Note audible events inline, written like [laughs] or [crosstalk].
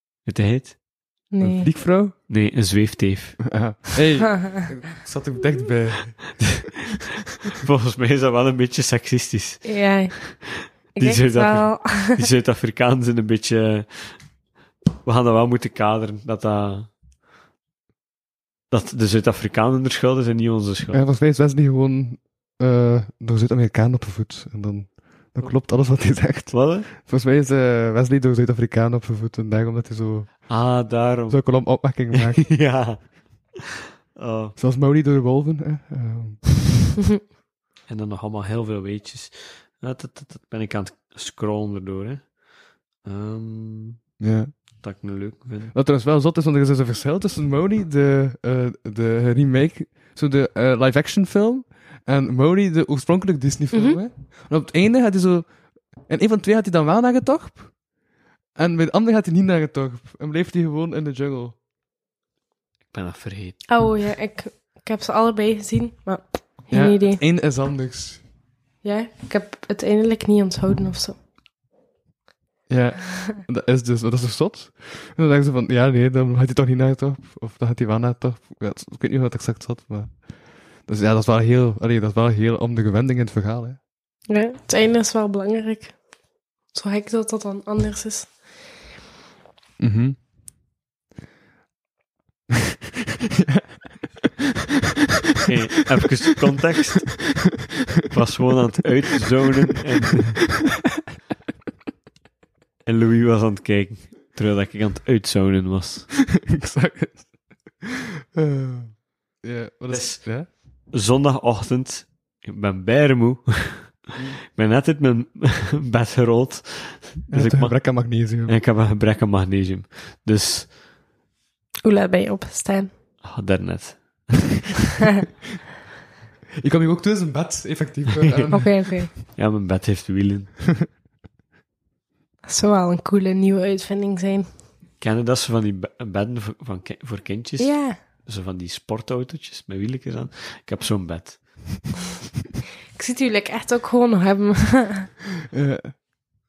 Weet je het? Een [laughs] Nee. vliegvrouw? Nee, een zweefteef. [laughs] Ah. Hey, [laughs] ik zat er dichtbij. Volgens mij is dat wel een beetje seksistisch. [laughs] ja, Ik Die denk zit het daar. wel. Die Zuid-Afrikanen zijn een beetje... We gaan dat wel moeten kaderen, dat dat... Dat de Zuid-Afrikanen er schulden zijn, niet onze Ja, schuld. volgens mij is Wesley gewoon eh door Zuid-Amerikaan opgevoed. En dan, dan klopt alles wat hij zegt. Wat? hè? Volgens mij is eh, Wesley door Zuid-Afrikaan opgevoed. En daarom dat hij zo, Ah, daarom. zo kolom opmerkingen [laughs] maakt. [laughs] ja. Oh. Zoals Maori door de wolven. Hè? Ehm, En dan nog allemaal heel veel weetjes. Dat, dat, dat, dat ben ik aan het scrollen erdoor, hè. Ehm, ja. dat ik een leuk vind. Wat trouwens wel zot is, want er is dus een verschil tussen Maori, de, eh, de remake, zo de eh, live-action film, en Maori, de oorspronkelijke Disney-film. Mhm. hè. En op het einde had hij zo... In een van de twee had hij dan wel naar getorp, en bij de andere had hij niet naar getorp. En bleef hij gewoon in de jungle. Ik ben dat vergeten. Oh ja, ik, ik heb ze allebei gezien, maar geen Ja, idee. het een is anders. Ja, ik heb uiteindelijk niet onthouden of zo. Ja, dat is dus, dat is dus zot. En dan denken ze van, ja nee, dan had hij toch niet naar het op. Of dan had hij wel naar het op. Ja, het- ik weet niet hoe dat exact zat, maar... Dus ja, dat is wel heel, allee, dat is wel heel om de gewending in het verhaal, hè. Ja, het einde is wel belangrijk. Zo gek dat dat dan anders is. [laughs] Mhm. Oké, even context. Ik was gewoon aan het uitzonen en... En Louis was aan het kijken, terwijl dat ik aan het uitzonen was. [laughs] ik zag het. Eh, ja, wat is... Dus- Ja? Zondagochtend, ik ben bijremoe. Ik ben net uit mijn [laughs] bed gerold. Dus ik, het mag, gebrek aan magnesium. en ik heb een gebrek aan magnesium. Dus, Hoe laat ben je opgestaan? [laughs] ah, daarnet. Ik kwam hier ook tussen in bed, effectief. eh, aan- Oké, oké. [laughs] Ja, mijn bed heeft wielen. Dat zou wel een coole nieuwe uitvinding zijn. Kennen dat ze van die be- bedden voor, van ki- voor kindjes? Ja, Zo van die sportautootjes met wieltjes aan. Ik heb zo'n bed. ik zie het jullie echt ook gewoon nog hebben. [laughs] Ja.